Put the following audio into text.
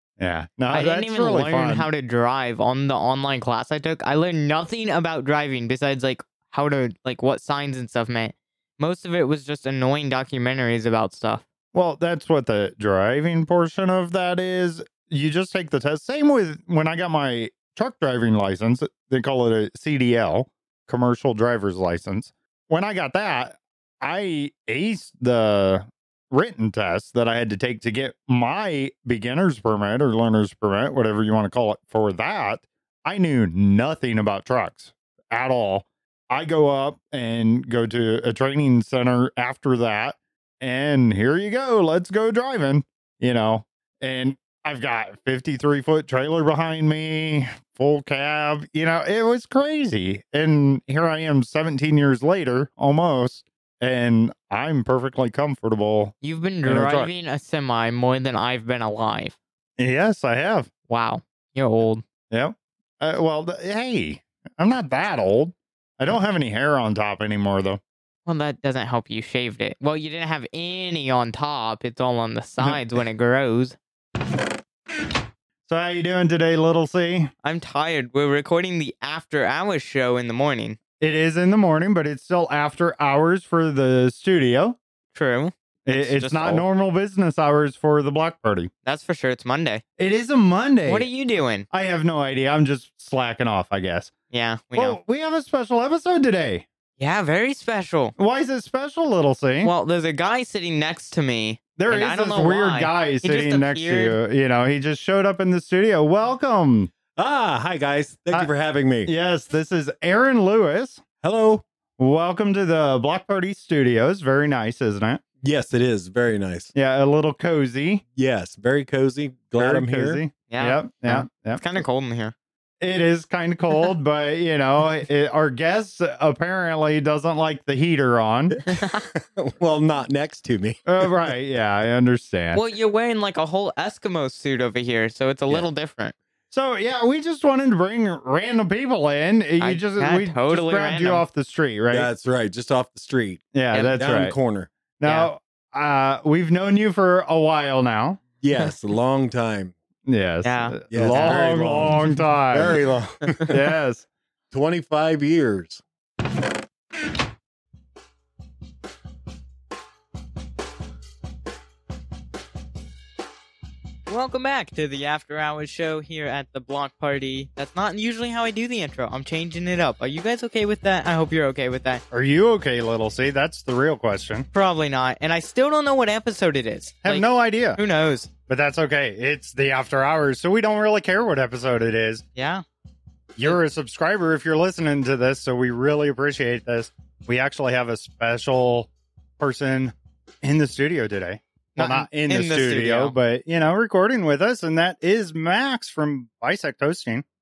Yeah. No, I Uh, that's didn't even really learn fun. how to drive on the online class I took. I learned nothing about driving besides like how to like what signs and stuff meant. Most of it was just annoying documentaries about stuff. Well, that's what the driving portion of that is. You just take the test. Same with when I got my truck driving license, they call it a CDL, commercial driver's license. When I got that, I aced the written test that I had to take to get my beginner's permit or learner's permit, whatever you want to call it, for that. I knew nothing about trucks at all. I go up and go to a training center after that and here you go. Let's go driving, you know. And I've got 53 foot trailer behind me, full cab, you know, it was crazy. And here I am 17 years later almost, and I'm perfectly comfortable. You've been know, drive. driving a semi more than I've been alive. Yes, I have. Wow, you're old. Yep. Uh, well, th- hey, I'm not that old. I don't have any hair on top anymore, though. Well, that doesn't help. You shaved it. Well, you didn't have any on top. It's all on the sides when it grows. So how you doing today, little C? I'm tired. We're recording the after hours show in the morning. It is in the morning, but it's still after hours for the studio. True. It, It's it's just not all- normal business hours for the block party. That's for sure. It's Monday. It is a Monday. What are you doing? I have no idea. I'm just slacking off, I guess. Yeah, we well, know. we have a special episode today. Yeah, very special. Why is it special, little C? Well, there's a guy sitting next to me. there and is I don't this know weird why. guy just sitting next appeared. to you. You know, he just showed up in the studio. Welcome. Ah, hi guys. Thank Hi. you for having me. Yes, this is Aaron Lewis. Hello. Welcome to the Block Party Studios. Very nice, isn't it? Yes, it is. Very nice. Yeah, a little cozy. Yes, very cozy. Glad Very I'm here. cozy. Yeah. Yep. Yeah. Yep. It's kind of cold in here. It is kind of cold, but you know, it, our guest apparently doesn't like the heater on. well, not next to me. Uh, right. Yeah, I understand. Well, you're wearing like a whole Eskimo suit over here, so it's a Yeah. little different. so yeah, we just wanted to bring random people in. You I- just yeah, we totally just grabbed you random. off the street, right? Yeah, That's right. Just off the street. yeah, that's down right. corner. Now, uh, we've known you for a while now. Yes, a long time. Yes. Uh, Yeah. Yes, very long, long, long. time. Very long. yes. 25 years. Welcome back to the After Hours show here at the Block Party. That's not usually how I do the intro. I'm changing it up. Are you guys okay with that? I hope you're okay with that. Are you okay, little C? That's the real question. Probably not. And I still don't know what episode it is. Have Like, no idea, Who knows? but that's okay. It's the after hours, so we don't really care what episode it is. Yeah. You're a subscriber if you're listening to this, so we really appreciate this. We actually have a special person in the studio today. Well, not, in, the, studio, but you know, recording with us, and that is Max from Bisect Hosting.